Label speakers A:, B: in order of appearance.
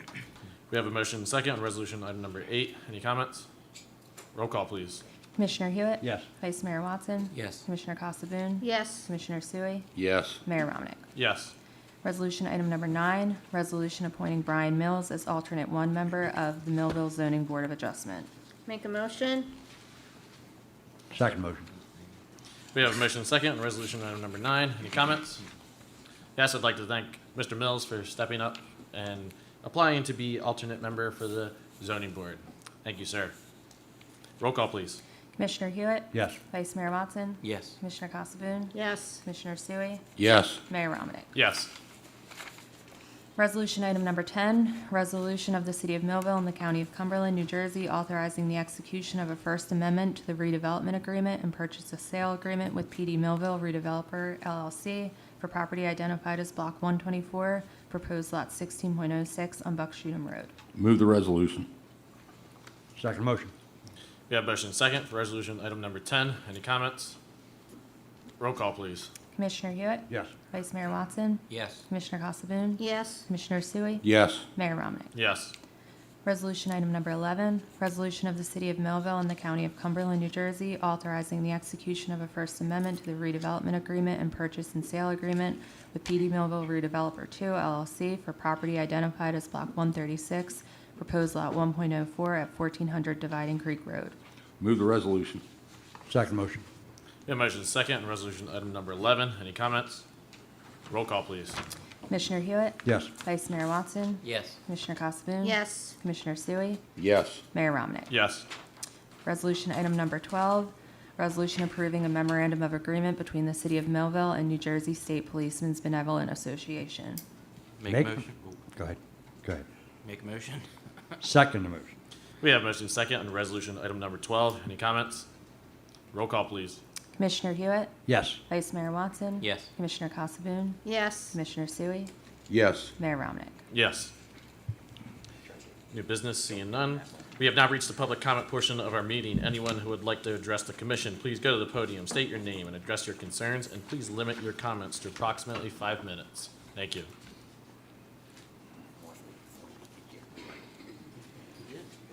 A: We have a motion second on resolution item number eight. Any comments? Roll call, please.
B: Commissioner Hewitt?
C: Yes.
B: Vice Mayor Watson?
D: Yes.
B: Commissioner Costa Boone?
E: Yes.
B: Commissioner Sui?
F: yes,
B: Mayor Ramnick.
A: Yes.
B: Resolution item number nine, resolution appointing Brian Mills as alternate one member of the Millville Zoning Board of Adjustment.
E: Make a motion?
C: Second motion.
A: We have a motion second on resolution item number nine. Any comments? Yes, I'd like to thank Mr. Mills for stepping up and applying to be alternate member for the zoning board. Thank you, sir. Roll call, please.
B: Commissioner Hewitt?
C: Yes.
B: Vice Mayor Watson?
D: Yes.
B: Commissioner Costa Boone?
E: Yes.
B: Commissioner Sui?
F: yes,
B: Mayor Ramnick.
A: Yes.
B: Resolution item number 10, resolution of the City of Millville and the County of Cumberland, New Jersey, authorizing the execution of a First Amendment to the redevelopment agreement and purchase of sale agreement with PD Millville Redeveloper LLC for property identified as Block 124, proposed lot 16.06 on Buckshootum Road.
F: move the resolution,
C: Second motion.
A: We have motion second for resolution item number ten. Any comments? Roll call, please.
B: Commissioner Hewitt?
C: Yes.
B: Vice Mayor Watson?
D: Yes.
B: Commissioner Casabun?
E: Yes.
B: Commissioner Sui?
F: yes,
B: Mayor Ramnick.
A: Yes.
B: Resolution item number 11, resolution of the City of Millville and the County of Cumberland, New Jersey, authorizing the execution of a First Amendment to the redevelopment agreement and purchase and sale agreement with PD Millville Redeveloper 2 LLC for property identified as Block 136, proposed lot 1.04 at 1400 Dividing Creek Road.
F: move the resolution,
C: Second motion.
A: We have motion second on resolution item number eleven. Any comments? Roll call, please.
B: Commissioner Hewitt?
C: Yes.
B: Vice Mayor Watson?
D: Yes.
B: Commissioner Casabun?
E: Yes.
B: Commissioner Sui?
F: yes,
B: Mayor Ramnick.
A: Yes.
B: Resolution item number 12, resolution approving a memorandum of agreement between the City of Millville and New Jersey State Policemen's Benevolent Association.
D: Make
C: Make-
D: a motion. Oh,
C: Go ahead. Go ahead.
D: Make a motion.
C: Second the motion.
A: We have motion second on resolution item number twelve. Any comments? Roll call, please.
B: Commissioner Hewitt?
C: Yes.
B: Vice Mayor Watson?
D: Yes.
B: Commissioner Casabun?
E: Yes.
B: Commissioner Sui?
F: yes,
B: Mayor Ramnick.
A: Yes. New business, seeing none. We have now reached the public comment portion of our meeting. Anyone who would like to address the commission, please go to the podium, state your name and address your concerns, and please limit your comments to approximately five minutes. Thank you.